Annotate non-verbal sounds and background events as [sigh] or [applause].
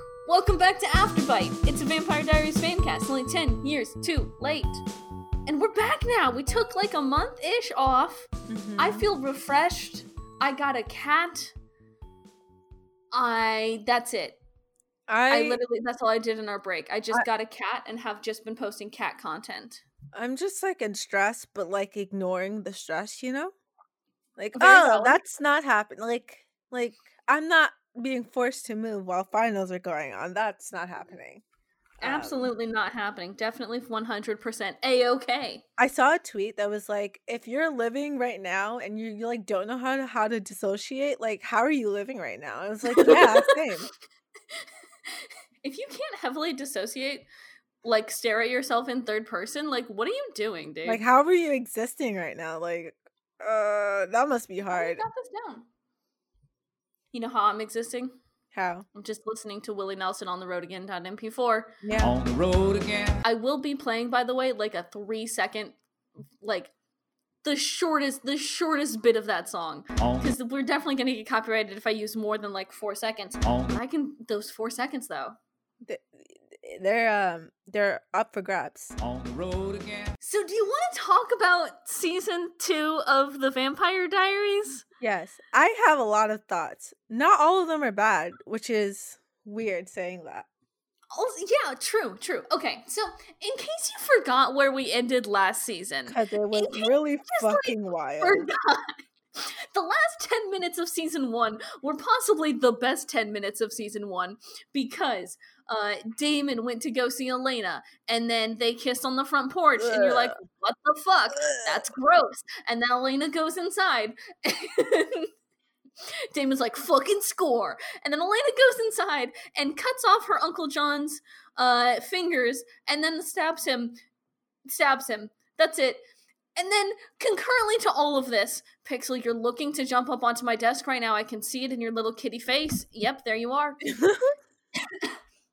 Welcome back to Afterbite. It's a Vampire Diaries fan cast, only 10 years too late. And we're back now. We took like a month ish off. Mm-hmm. I feel refreshed. I got a cat. I. That's it. I, I, literally. That's all I did in our break. I just I- got a cat and have just been posting cat content. I'm just like in stress, but like ignoring the stress, you know? Like, Very oh, valid. that's not happening. Like, like I'm not being forced to move while finals are going on. That's not happening. Um, Absolutely not happening. Definitely 100% A OK. I saw a tweet that was like, if you're living right now and you, you like don't know how to how to dissociate, like how are you living right now? I was like, yeah, same. [laughs] if you can't heavily dissociate, like stare at yourself in third person, like what are you doing, dude? Like how are you existing right now? Like, uh, that must be How you hard. got this down. You know how I'm existing? How? I'm just listening to Willie Nelson on the road again. MP4. Yeah. on the road again. I will be playing, by the way, like a three second, like the shortest, the shortest bit of that song, because we're definitely gonna get copyrighted if I use more than like four seconds. on, I can those four seconds though. Th- They're um they're up for grabs. on the road again. So, do you want to talk about season two of the Vampire Diaries? Yes, I have a lot of thoughts. Not all of them are bad, which is weird saying that. Also, yeah, true, true. Okay, so in case you forgot where we ended last season, Because it was really just, like, fucking wild. forgot. [laughs] The last 10 minutes of season one were possibly the best 10 minutes of season one because uh, Damon went to go see Elena and then they kiss on the front porch, and you're like, what the fuck? That's gross. And then Elena goes inside. And [laughs] Damon's like, fucking score. And then Elena goes inside and cuts off her Uncle John's uh, fingers and then stabs him. Stabs him. That's it. And then, concurrently to all of this, Pixel, you're looking to jump up onto my desk right now. I can see it in your little kitty face. Yep, there you are. [laughs]